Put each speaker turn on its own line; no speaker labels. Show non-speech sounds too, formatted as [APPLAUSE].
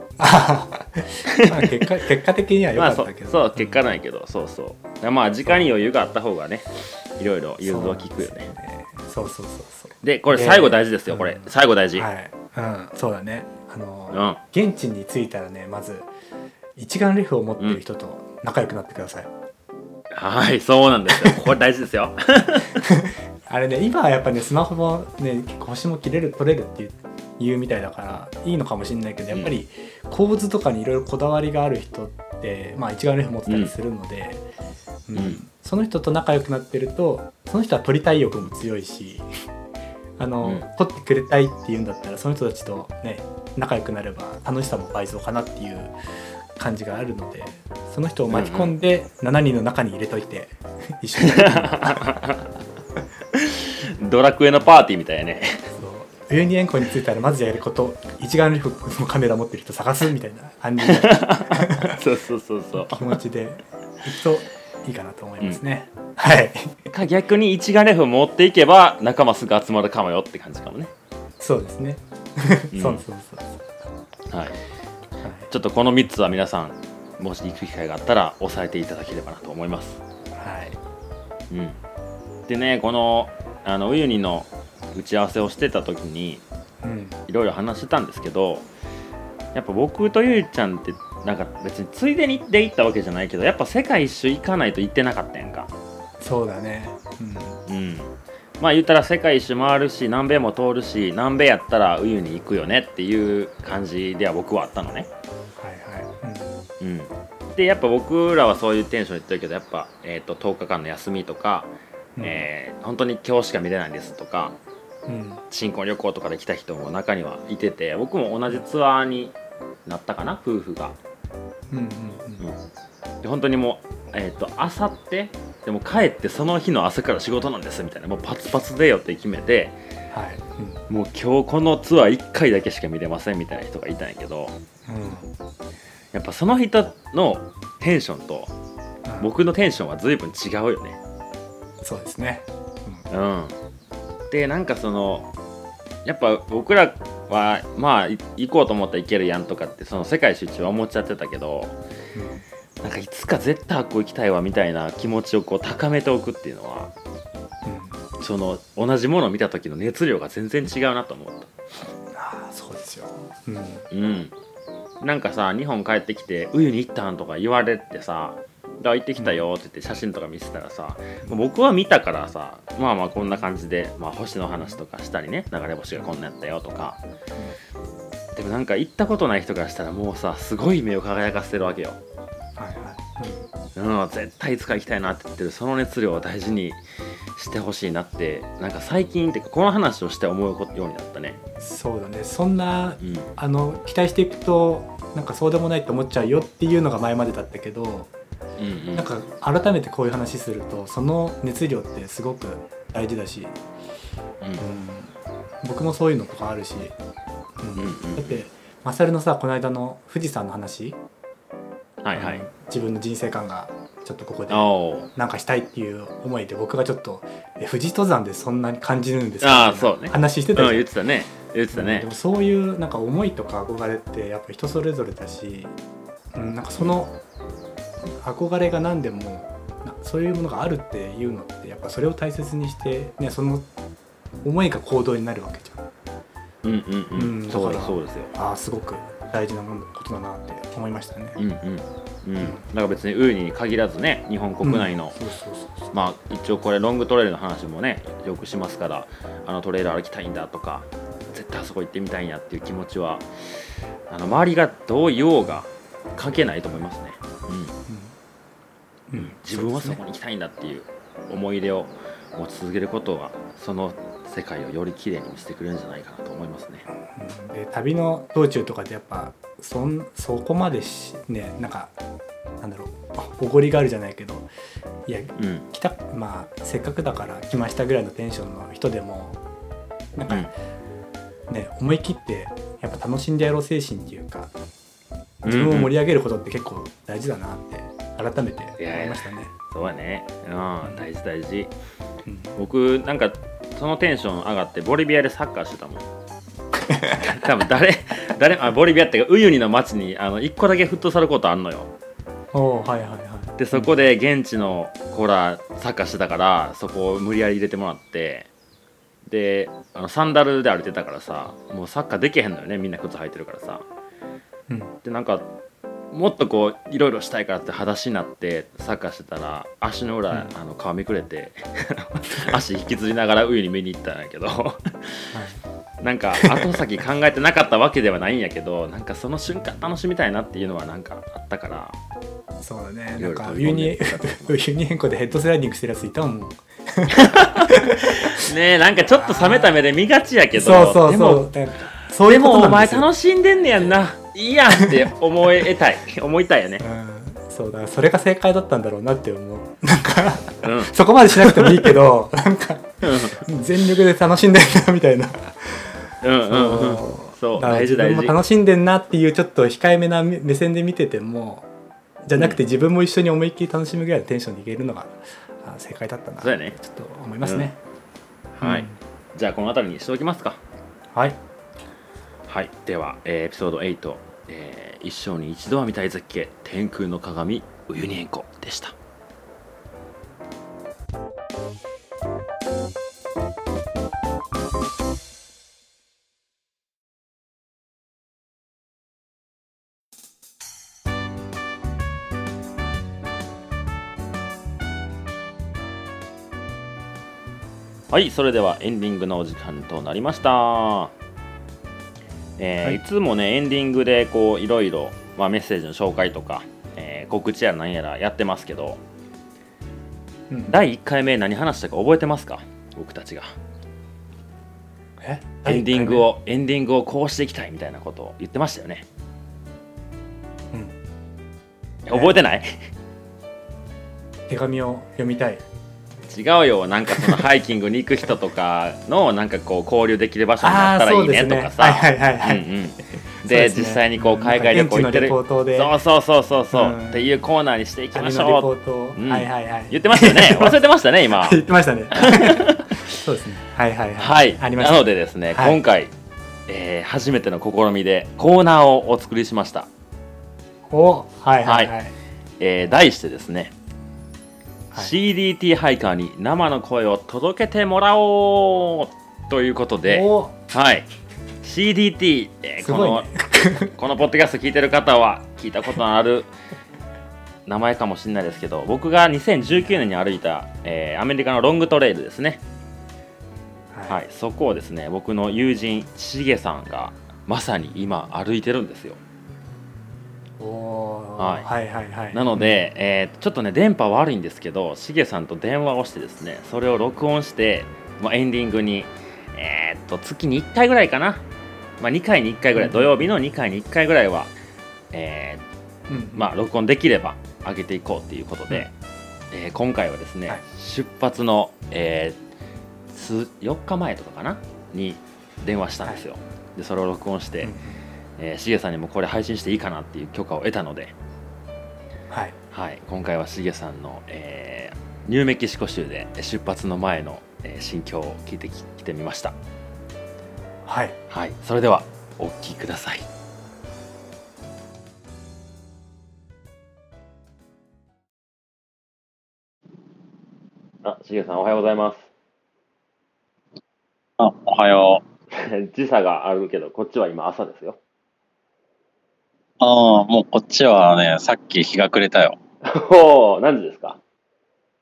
まあ結果結果的には良
まあそ
かったけど、
そう結果ないけど。そうそう。まあ時間に余裕があった方がねいろいろ融通は効くよね。
そうそうそうそう。
でこれ最後大事ですよ、
うん
これ。最後大事、
はい、うん、そうだね。あの、
うん。
現地に着いたらねまず一眼レフを持ってる人と仲良くなってください、
はいそうなんですよ。これ大事ですよ。[LAUGHS]
あれね今はやっぱねスマホもね結構星も切れる撮れるっていう言うみたいだからいいのかもしれないけどやっぱり構図とかにいろいろこだわりがある人って、まあ、一眼レフ持ってたりするので、うん。
うん。
その人と仲良くなってるとその人は撮りたい欲も強いし [LAUGHS] あの、
うん。
撮ってくれたいっていうんだったらその人たちとね仲良くなれば楽しさも倍増かなっていう感じがあるのでその人を巻き込んで7人の中に入れといて [LAUGHS] 一緒に
ドラクエのパーティーみたいやね
そう冬に円弧に着いたらまずやること一眼レフのカメラ持ってる人探すみたいな感じの [LAUGHS]
そうそうそうそう。
気持ちで行くといいかなと思いますね、はい。
か逆に一眼レフ持っていけば仲間すぐ集まるかもよって感じかもね、
そうですね、
うん。
そうそうそう
はい、
はい。
ちょっとこの3つは皆さんもし行く機会があったら押さえていただければなと思います。
はい。
うん、でねこのあのウユニの打ち合わせをしてた時に
うん。
いろいろ話してたんですけどやっぱ僕とゆいちゃんってなんか別についでにで行ったわけじゃないけどやっぱ世界一周行かないと行ってなかったやんか。
そうだね。うん。
うん。まあ言ったら世界一周回るし南米も通るし南米やったらウユニ行くよねっていう感じでは僕はあったのね。
はいはい。
うん。でやっぱ僕らはそういうテンション言ってるけどやっぱ、えー、と10日間の休みとか、
うん。
えー本当に今日しか見れないんですとか
うん
新婚旅行とかで来た人も中にはいてて僕も同じツアーになったかな夫婦が、
うんうんうん
で本当にもうえっ、とあさってでも帰ってその日の朝から仕事なんですみたいなもうパツパツでよって決めて
はい。
もう今日このツアー1回だけしか見れませんみたいな人がいたんやけど
うんうん
やっぱその人のテンションと
うん。
僕のテンションは随分違うよね。
そうですね。
うんでなんかそのやっぱ僕らはまあい行こうと思ったらいけるやんとかってその世界一周は思っちゃってたけど
うん。
なんかいつか絶対あっこ行きたいわみたいな気持ちをこう高めておくっていうのは
うん。
その同じものを見た時の熱量が全然違うなと思った。
ああそうですよ。うん。
うん。なんかさ日本帰ってきて「ウユに行ったん?」とか言われてさ「あ行ってきたよ」って言って写真とか見せたらさ僕は見たからさまあまあこんな感じで、まあ、星の話とかしたりね流れ星がこんなやったよとか。でもなんか行ったことない人からしたらもうさすごい目を輝かせてるわけよ。
はいはい。
うん、絶対いつか行きたいなって言ってるその熱量を大事にしてほしいなってなんか最近っていうかこの話をして思うようになったね。
うんそうだね。そんな
うん。
あの期待していくとなんかそうでもないって思っちゃうよっていうのが前までだったけど
うんうん。
なんか改めてこういう話するとその熱量ってすごく大事だし、
うん。
うん、僕もそういうのとかあるし、うん。
うんうん。
だってマサルのさこの間の富士山の話。
はいはい。
自分の人生観がちょっとここでなんかしたいっていう思いで僕がちょっとえ富士登山でそんなに感じるんです
あー
みたいな
そうね
話してた
うん
じゃん。
言ってたね。言ってたね。
でもそういうなんか思いとか憧れってやっぱ人それぞれだし、うん、なんかその憧れが何でもなそういうものがあるっていうのってやっぱそれを大切にして、ね、その思いが行動になるわけじゃん。
うんうんうん、
うん
そうですそうですよ。
ああすごく大事なことだなって思いましたね。
うんうん。うん。だから別にウーニに限らずね日本国内の、まあ一応これロングトレイルの話もねよくしますからあのトレイル歩きたいんだとか絶対あそこ行ってみたいんやっていう気持ちはあの周りがどう言おうが関係ないと思いますね、うん
うんうん
自分はそこに行きたいんだっていう思い入れを持ち続けることはその世界をより綺麗に見せてくれるんじゃないかなと思いますね。
うん。で旅の道中とかでやっぱそんそこまでしねなんかなんだろうあおごりがあるじゃないけどいや
うん。
来たまあせっかくだから来ましたぐらいのテンションの人でもなんか、ね思い切ってやっぱ楽しんでやろう精神っていうか自分を盛り上げることって結構大事だなって改めて思いましたね。
そうやね、うん、大事大事。
うん。
僕なんかそのテンション上がってボリビアでサッカーしてたもん。[LAUGHS] 多分誰誰あボリビアっていうかウユニの町にあの1個だけフットサルコートあんのよ。
おーはいはいはい。
でそこで現地の子らサッカーしてたからそこを無理やり入れてもらってであのサンダルで歩いてたからさもうサッカーできへんのよね。みんな靴履いてるからさ
うん
でなんかもっとこういろいろしたいからって裸足になってサッカーしてたら足の裏、
うん
あの皮めくれて [LAUGHS] 足引きずりながら上に見に行ったんやけど
はい
なんか後先考えてなかったわけではないんやけどなんかその瞬間楽しみたいなっていうのはなんかあったから
そうだね。なんかユニ [LAUGHS] ユニ変更でヘッドスライディングしてるやついたもん。
ねえなんかちょっと冷めた目で見がちやけど
そうそう
でも
そう。そうい
で
うこと
もお前。楽しんでんねやんな。いいやんって思えたい。[LAUGHS] 思いたいよね。
うん、そうだそれが正解だったんだろうなって思う。なんか
うん。
そこまでしなくてもいいけど、[LAUGHS] なんか全力で楽しんでるなみたいな。
うんうんうん。そう大事大事。
楽しんでんなっていうちょっと控えめな目目線で見ててもじゃなくて自分も一緒に思いっきり楽しむぐらいのテンションでいけるのがあ正解だったな。
そうやね。
ちょっと思いますね、
はい、
うん。
じゃあこの辺りにしておきますか。
はい
はい。では、えーエピソード8、えー一生に一度は見たい絶景天空の鏡ウユニ塩湖でした。はい。それではエンディングのお時間となりました。えー
はい。
い、つもねエンディングでこういろいろ、まあ、メッセージの紹介とか、えー告知やら何やらやってますけど
うん。
第1回目何話したか覚えてますか？僕たちが。
え？
エンディングをエンディングをこうしていきたいみたいなことを言ってましたよね。
うん。
覚えてない？
手紙を読みたい
違うよなんかそのハイキングに行く人とかのなんかこう交流できる場所になったらいいね。とかさ
はいはいはいはい、
うんうん
そう
で実際にこう海外旅行行ってるそうそうそうそうそう、
うん
っていうコーナーにしていきましょう
はいはいはい。
言ってましたよね。[LAUGHS] 忘れてましたね今。
言ってましたね。[LAUGHS] そうですね。はいはいはい。
はい。なのでですね、
はい。
今回、えー初めての試みでコーナーをお作りしました、
おはいはいはい、
えー題してですね、
はい
CDT ハイカーに生の声を届けてもらおうということで、
お。
はい。CDT、えーこのこのポッドキャスト聞いてる方は聞いたことのある名前かもしれないですけど僕が2019年に歩いた、えーアメリカのロングトレイルですね。はい、そこをですね僕の友人しげさんがまさに今歩いてるんですよはい。
はいはいはい。
なので、えーちょっとね電波悪いんですけどしげさんと電話をしてですねそれを録音して、まあ、エンディングにえーっと月に1回ぐらいかな、まあ、2回に1回ぐらい、
うん。
土曜日の2回に1回ぐらいは、えーまあ、録音できれば上げていこうということで、えー今回はですね、
はい。
出発の、えー数4日前とかかな？に電話したんですよ、でそれを録音して、
うん
えーしげさんにもこれ配信していいかなっていう許可を得たので、
はい
はい、今回はしげさんの、えーニューメキシコ州で出発の前の、えー心境を聞いてききてみました。
はい
はい、それではお聞きください。あ、しげさんおはようございます。
あ、おはよう。[LAUGHS]
時差があるけど、こっちは今朝ですよ。
ああ、もうこっちはね、さっき日が暮れたよ。
おお、何時ですか？